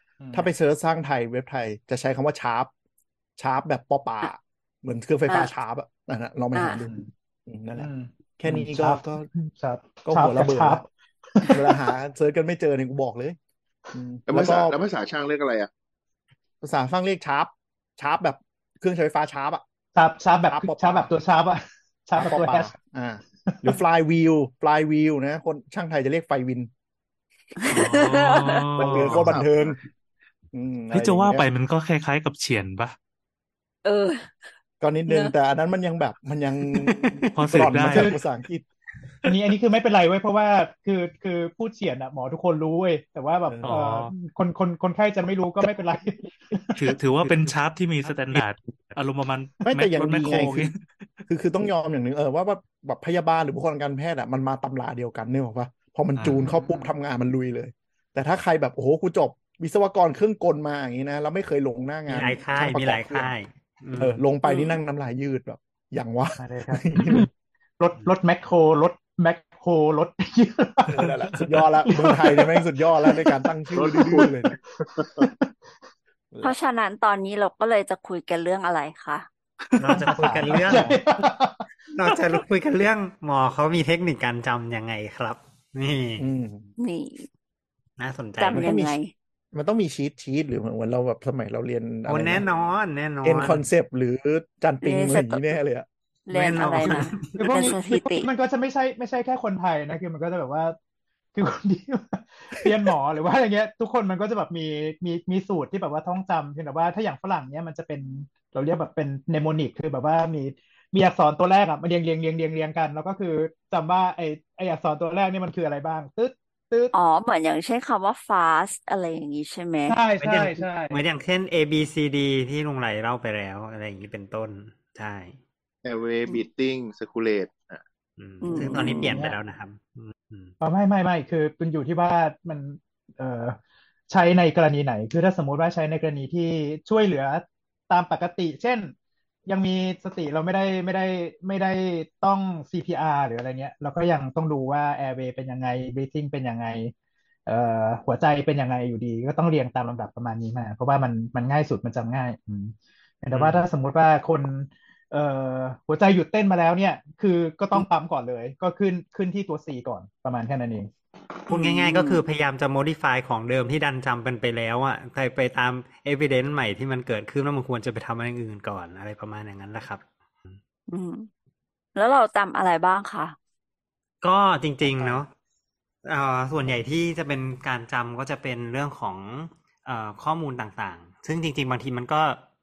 ถ้าไปเซิร์ชสร้างไทยเว็บไทยจะใช้คำว่าชาร์ปชาร์ปแบบปอป่า เหมือนเครื่องไฟฟ้า อ่ะ ชาร์ปอ่ะนั่นนะลองไปหา อ่ะ ดูอืมนั่นแหละ อืม แค่นี้ อืม ก็ ชาร์ป ก็ ครับชาก็หัวระเบิด ค แล้ รั วเวลาหาเซิร์ชกันไม่เจอเนี่ยกูบอกเลยอืม แล้วภาวแล้ษา ก็ แล้วภาษาช่างเรียกอะไรอ่ะ ภาษาฝรั่งเรียกชาร์ปชาร์ปแบบเครื่องใช้ไฟฟ้าชาร์ปอ่ะ ชาร์ปชาร์ปแบบ ชาร์ปปอป ชาร์ปแบบตัวชาร์ปอะชาร์ปแบบ ปอ ตัว ป่า แฮช อ่า หรือ fly wheel fly wheel นะ คนช่างไทยจะเรียกไฟวิน อ๋อ หรือโคตรบันเทิงอืมอร เฮ้ยจะว่า อย่ง ไป เงี้ย มันก็คล้ายๆกับเฉียนปะ เออ ก็นิดนึง เนอะ แต่อันนั้นมันยังแบบมันยัง พอเสพ หล่น ได้ มาจากภาษาอังกฤษ อันนี้อันนี้คือไม่เป็นไรเว้ยเพราะว่าคือคือพูดเฉียนอะหมอทุกคนรู้เว้ยแต่ว่าแบบ อ๋อ เอ่อคนคนคนไข้จะไม่รู้ก็ไม่เป็นไร ถือถือว่าเป็นชาร์ปที่มีสแตนดาร์ดอารมณ์ประมาณ ไม่แต่อย่าง รถแมคดีโคร ไงคือ เงี้ย คือคือต้องยอมอย่างหนึ่งเออว่าว่าแบบพยาบาลหรือบุคลากรทางการแพทย์อ่ะมันมาตำราเดียวกันเนี่ยหรอกปะพอมันจูนเข้าปุ๊บทำงานมันลุยเลย แต่ถ้าใครแบบโอ้โหกูจบวิศวกรเครื่องกลมาอย่างนี้นะแล้วไม่เคยลงหน้างา มี น หลายค่าย ช่งประ มี กอบ หลาย เครื่อง ค่ายอืม เออลงไปนี่นั่งน้ำลายยืดแบบอย่างวะ มาเลย ครับรถรถแมคโครรถแมคโครรถ เออนั่นแหละสุดยอดละเมืองไทยเนี่ยแม่งสุดยอดแล้วในการตั้งชื่อดื้อๆเลยเนี่ย เพราะฉะนั้นตอนนี้เราก็เลยจะคุยกันเรื่องอะไรคะ เราจะคุยกันเรื่อง เราจะคุยกันเรื่องหมอเขามีเทคนิคการจำยังไงครับ นี่ อืม นี่ น่าสนใจ จำยังไง มันต้องมีชีตชีตหรือเหมือนเราแบบสมัยเราเรียนอะ โอ้ ไรนะ แน่นอนแน่นอน เรียนคอนเซปต์หรือจันปิง เรียน อะไรอเสร็ย่างนี้จ แน่เลยอะ เรียนอะไรนะ คือพวก เป็น นี้ สถิติ มันก็จะไม่ใช่ไม่ใช่แค่คนไทยนะคือมันก็จะแบบว่า คือคนที่ เรียนหมอหรือว่าอะไรเงี้ย ทุกคนมันก็จะแบบมีมีมีสูตรที่แบบว่าท่องจำเพียงแต่ว่าถ้าอย่างฝรั่งเนี้ยมันจะเป็นเราเรียกแบบเป็นเนโมนิกคือแบบว่ามีมีอักษรตัวแรกอ่ะมันเรียงเรียงเรียงเรียงเรียงกัน แล้วก็คือจำว่าไอไออักษรตัวแรกเนี่ยมันคืออะไรบ้างตึ๊ดตึ๊ด อ๋อเหมือนอย่างเช่นคำว่า fast อะไรอย่างนี้ใช่ไหม ใช่ เหมือนอ ใช่ ย่าง ใช่ เหมือนอย่างเช่น A B C D ที่ลุงไหลเล่าไปแล้วอะไรอย่างนี้เป็นต้นใช่ airway beating circulate อ่ะ อืมซึ่งตอนนี้เปลี่ยนไปแล้วนะครับอืมอืม อ๋อไม่ไม่ไม่คือมันอยู่ที่ว่ามันเอ่อใช้ในกรณีไหน คือถ้าสมมติว่าใช้ในกรณีที่ช่วยเหลือตามปกติ เช่น ยังมีสติเราไม่ได้ไม่ได้ไม่ได้ต้อง CPR หรืออะไรเงี้ย เราก็ยังต้องดูว่า airway เป็นยังไง breathing เป็นยังไง เอ่อหัวใจเป็นยังไงอยู่ดี ก็ต้องเรียงตามลำดับประมาณนี้มา เพราะว่ามันมันง่ายสุดมันจำง่ายอืมแต่ว่าถ้าสมมุติว่าคน เอ่อหัวใจหยุดเต้นมาแล้วเนี่ย คือก็ต้องปั๊มก่อนเลย ก็ขึ้นขึ้นที่ตัว C ก่อนประมาณแค่นั้นเอง พูดง่าย ๆ ก็คือพยายามจะ modify ของเดิมที่ดันจำเป็นไปแล้วอะไปไปตาม evidence ใหม่ที่มันเกิดขึ้นแล้วมันควรจะไปทำอะไรอื่นก่อนอะไรประมาณอย่างนั้นแหละครับ อืม แล้วเราจำอะไรบ้างคะ ก็จริงๆเนาะเอ่อส่วนใหญ่ที่จะเป็นการจำก็จะเป็นเรื่องของเอ่อข้อมูลต่างๆ ซึ่งจริง ๆ บางทีมันก็